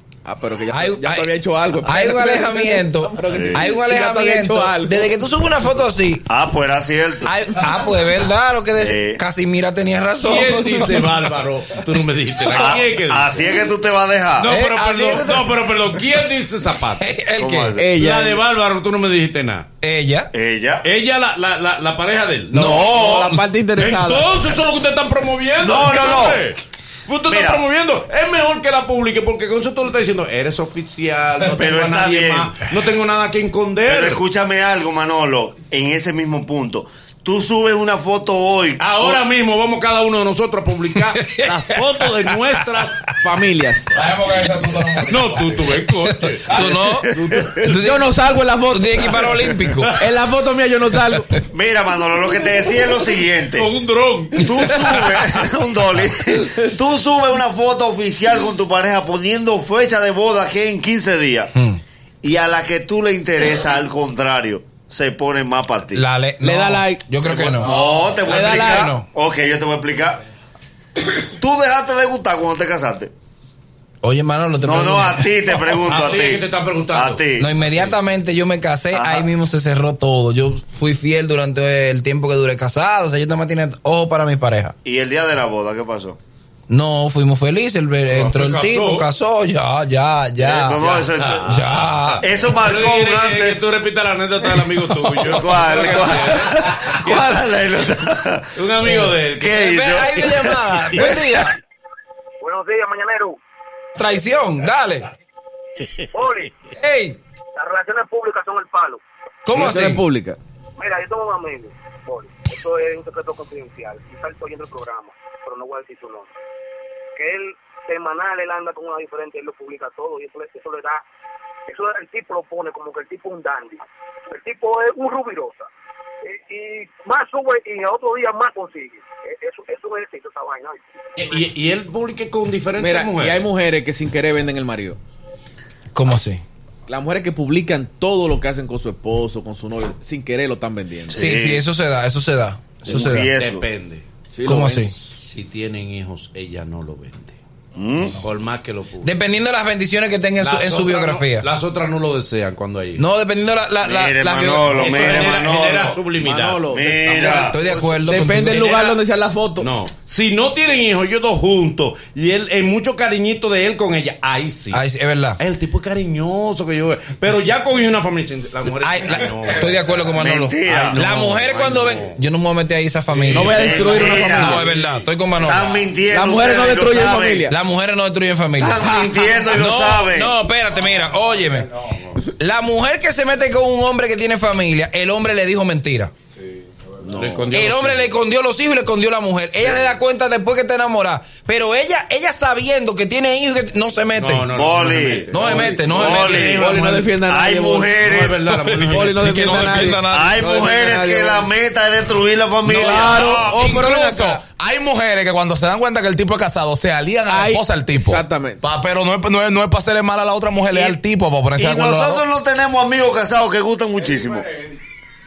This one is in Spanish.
Ah, pero que ya, Hay- ya te hay- había hecho algo. Hay un Espérate. alejamiento. Pero que- Hay un ya te había alejamiento. hecho algo. Desde que tú subes una foto así. Ah, pues era cierto. hay- ah, pues es verdad lo que decía. Sí. Casimira tenía razón. ¿Quién dice bárbaro? Tú no me dijiste. nada. Ah, ¿Quién es que dice? así es que tú te vas a dejar. No, Eh, pero así perdón, es que- no, pero perdón, ¿quién dice zapato? ¿El ¿Cómo qué? es? Ella. La de Bárbaro, tú no me dijiste nada. Ella. Ella. Ella, la, la, la, la pareja de él. No. No, la parte interesada. Entonces, eso es lo que ustedes están promoviendo. No, no, no. no. Usted Mira. está promoviendo. Es mejor que la publique porque con eso tú le estás diciendo, eres oficial, Pero no tengo a está nadie bien. más, no tengo nada que esconder. Pero escúchame algo, Manolo. En ese mismo punto. Tú subes una foto hoy. Ahora mismo vamos cada uno de nosotros a publicar las fotos de nuestras Familias. Sabemos que ese asunto no No, tú, tú ven, coche. Tú no. Yo no salgo en la Tú foto. tienes que ir para los olímpicos. En la foto mía yo no salgo. Oh, Mira, Manolo, lo que te decía es lo siguiente. Con un dron. Tú subes un dolly. Tú subes una foto oficial con tu pareja poniendo fecha de boda que en 15 días. Hmm. Y a la que tú le interesa, al contrario, se pone más para ti. La le, Le no, da like. Yo creo que no. No, te voy a Le da explicar. like, no. Ok, yo te voy a explicar. Tú dejaste de gustar cuando te casaste. Oye, Manolo, te No, pregunto. no, a ti te pregunto. A A ti ti que te están preguntando. A ti. No, inmediatamente yo me casé, Ajá. ahí mismo se cerró todo. Yo fui fiel durante el tiempo que duré casado. O sea, yo también tenía ojo para mi pareja. ¿Y el día de la boda qué pasó? No, fuimos felices. el- entró el se tipo, casó, ya, ya, ya. Eh, no, no, eso, Ya. eso Pero marcó quiere un que- que antes. tú repitas la anécdota del amigo tuyo. ¿Cuál? ¿Cuál? ¿Cuál anécdota? Un amigo de él. que- ¿Qué Ve, hay hizo? una llamada. Buen día. Buenos días, mañanero. Traición, dale. Poli, ¡Ey! las relaciones públicas son el palo. ¿Cómo Relaciones así? públicas. Mira, yo tengo un amigo, Poli. Esto es un secreto confidencial. Quizá él está oyendo el programa, pero no voy a decir su nombre. Que él, semanal, él anda con una diferente, él lo publica todo y eso, le- eso le da... Eso el tipo lo pone como que el tipo es un dandy. El tipo es un rubirosa. Eh, Y, más sube y a otro día más consigue. Eh, Eso, eso es éxito, esa vaina. Y, y él publica con diferentes Mira, y mujeres. hay mujeres que sin querer venden el marido. ¿Cómo así? Las mujeres que publican todo lo que hacen con su esposo, con su novio, sin querer lo están vendiendo. Sí, sí, eso se da, eso se da. Eso se Y da. eso. Depende. Sí, lo ¿Cómo ven. así? Si tienen hijos, ella no lo vende. Mm. Por más que lo publique. Dependiendo de las bendiciones que tenga en su, Las en su otras biografía. no- las otras no lo desean cuando hay hijos. No, dependiendo la, la, la, Mire, la bio- Manolo, Eso mire, genera, Manolo. genera sublimidad. Manolo, Mira. Estoy de acuerdo. Depende contigo. del lugar donde sea la foto. No, si no tienen hijos, ellos dos juntos y él, es mucho cariñito de él con ella, ahí sí. Ay, sí, es verdad. El tipo es cariñoso que yo veo. Pero ya con una familia, sin- la mujer es Ay, la- cariñosa. estoy de acuerdo con Manolo. Mentira. Ay, no, la mujer ay, cuando no. ven. Yo no me voy a meter ahí esa familia. No voy a destruir una Mira. familia. No, es verdad. Estoy con Manolo. Están mintiendo. Las mujeres no ustedes, lo destruyen saben. familia. Las mujeres no destruyen familia. Están mintiendo y lo no, saben. No, espérate, mira, óyeme. La mujer que se mete con un hombre que tiene familia, el hombre le dijo mentira. Le escondió el los hombre le hijos. escondió los hijos y le escondió la mujer. Ella se da cuenta después que está enamorada. Pero ella, ella sabiendo que tiene hijos, que no se mete. No, no, no, no, Boli. se mete. No se mete, no se Boli. mete. Boli, no Hay defienda a nadie. Hay Boli. mujeres. No, es verdad, la mujer no- Boli, no Y que no defienda a nadie. defienda a nadie. Hay No, mujeres nadie, que la Boli. meta es destruir la familia. Claro. Oh, pero ven Incluso acá. hay mujeres que cuando se dan cuenta que el tipo es casado, se alían a la Ay, esposa al tipo. exactamente. Pa- pero no es, no, es, no es para hacerle mal a la otra mujer, es al tipo para Y ponerse de acuerdo. nosotros no tenemos amigos casados que gustan muchísimo.